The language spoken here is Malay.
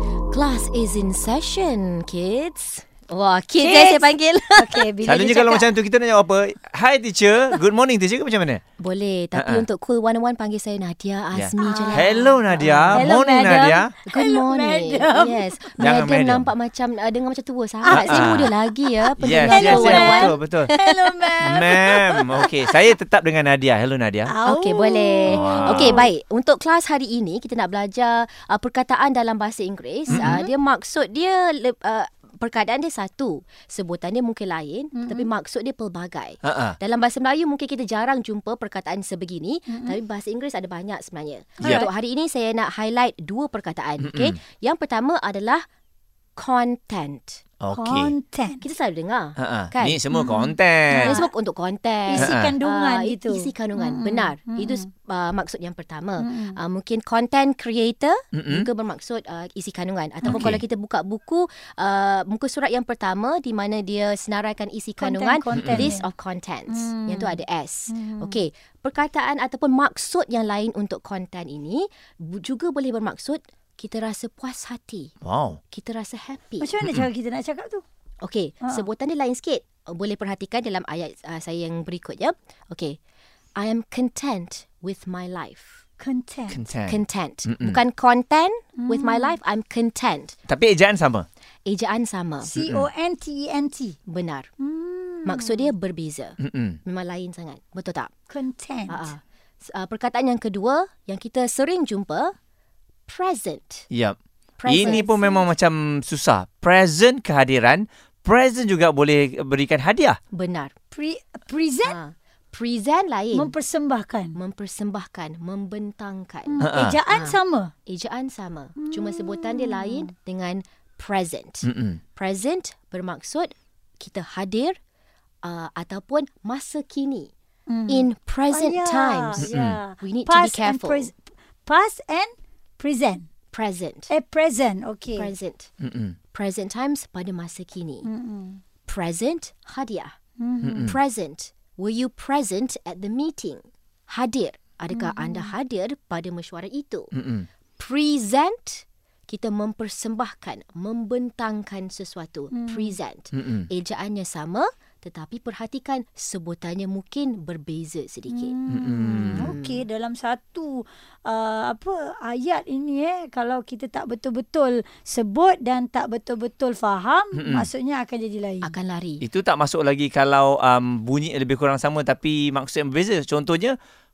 Class is in session, kids. Wah, kids, kids. saya panggil. Okay, bila Selalunya kalau macam tu kita nak jawab apa? Hi teacher, good morning teacher ke macam Ya. mana? Boleh, tapi uh-uh. untuk Cool 101 panggil saya Nadia Azmi yeah. je lah. Hello Nadia, Hello, morning madam. Nadia. Good Hello, morning. madam. Yes. Jangan Madam, madam. nampak macam uh, dengar macam tua sangat. Ah, Saya ah. muda lagi ya. Yes, pendengar yes, Cool yes, 101. betul, betul. Hello, ma'am. Ma'am, okay. Saya tetap dengan Nadia. Hello Nadia. Au. Okey, boleh. Wow. Okey, baik. Untuk kelas hari ini kita nak belajar uh, perkataan dalam bahasa Inggeris. Mm-hmm. Uh, dia maksud dia le- uh, perkataan dia satu. Sebutan dia mungkin lain, mm-hmm. tapi maksud dia pelbagai. Ha ah. Dalam bahasa Melayu mungkin kita jarang jumpa perkataan sebegini, mm-hmm. tapi bahasa Inggeris ada banyak sebenarnya. Ya. Untuk hari ini saya nak highlight dua perkataan, mm-hmm. okey? Yang pertama adalah content. Okay. Content. Kita selalu dengar. Ha ah. Kan? Ni semua konten. Ini semua untuk content. Isi Isi Ah, ah. kandungan Ah, gitu. Isi kandungan, Mm-mm. benar. Mm-mm. Itu uh, maksud yang pertama. Mm-mm. Uh, mungkin content creator Mm-mm. juga bermaksud uh, isi kandungan. Ataupun Okey. kalau kita buka buku, uh, muka surat yang pertama di mana dia senaraikan isi Content, kandungan, content list dia. of contents. Mm. Yang tu ada S. Mm. Okey, perkataan ataupun maksud yang lain untuk content ini bu- juga boleh bermaksud kita rasa puas hati, Wow. kita rasa happy. Macam mana cara kita nak cakap tu? Okey, Ha. sebutan dia lain sikit. Oh, Boleh perhatikan dalam ayat uh, saya yang berikut ya. Okey. I am content with my life. Content. Content. Content. Mm-mm. Bukan content Hmm. with my life, I'm content. Tapi ejaan sama. Ejaan sama. C-O-N-T-E-N-T. Benar. Hmm. Maksud dia berbeza. Mm-mm. Memang lain sangat. Betul tak? Content. Ha. Uh, perkataan yang kedua yang kita sering jumpa present. Yep. Present. Ini pun memang macam susah. Present kehadiran, present juga boleh berikan hadiah. Benar. Pre- present. Ha. Present lain. Mempersembahkan. mempersembahkan, membentangkan. Hmm. Ha-ha. Ah. Ejaan sama. Ejaan sama. Cuma sebutan dia lain Hmm. dengan present. Mm-mm. Present bermaksud kita hadir uh, ataupun masa kini. In present Hmm. Ah, ya, times. ya. We need to be Past and careful. pres- Past and present. Present. Eh, present. Okay. Present. Mm-mm. Present times pada masa kini. Mm-mm. Present hadiah. Present. Were you present at the meeting? Hadir. Adakah anda hadir pada mesyuarat itu? Mm-mm. present kita mempersembahkan membentangkan sesuatu present Mm-mm. ejaannya sama tetapi perhatikan sebutannya mungkin berbeza sedikit Hmm. Okey, dalam satu uh, apa ayat ini eh kalau kita tak betul-betul sebut dan tak betul-betul faham, hmm. maksudnya akan jadi lain. akan lari Itu tak masuk lagi kalau um, bunyi lebih kurang sama tapi maksud yang berbeza. Contohnya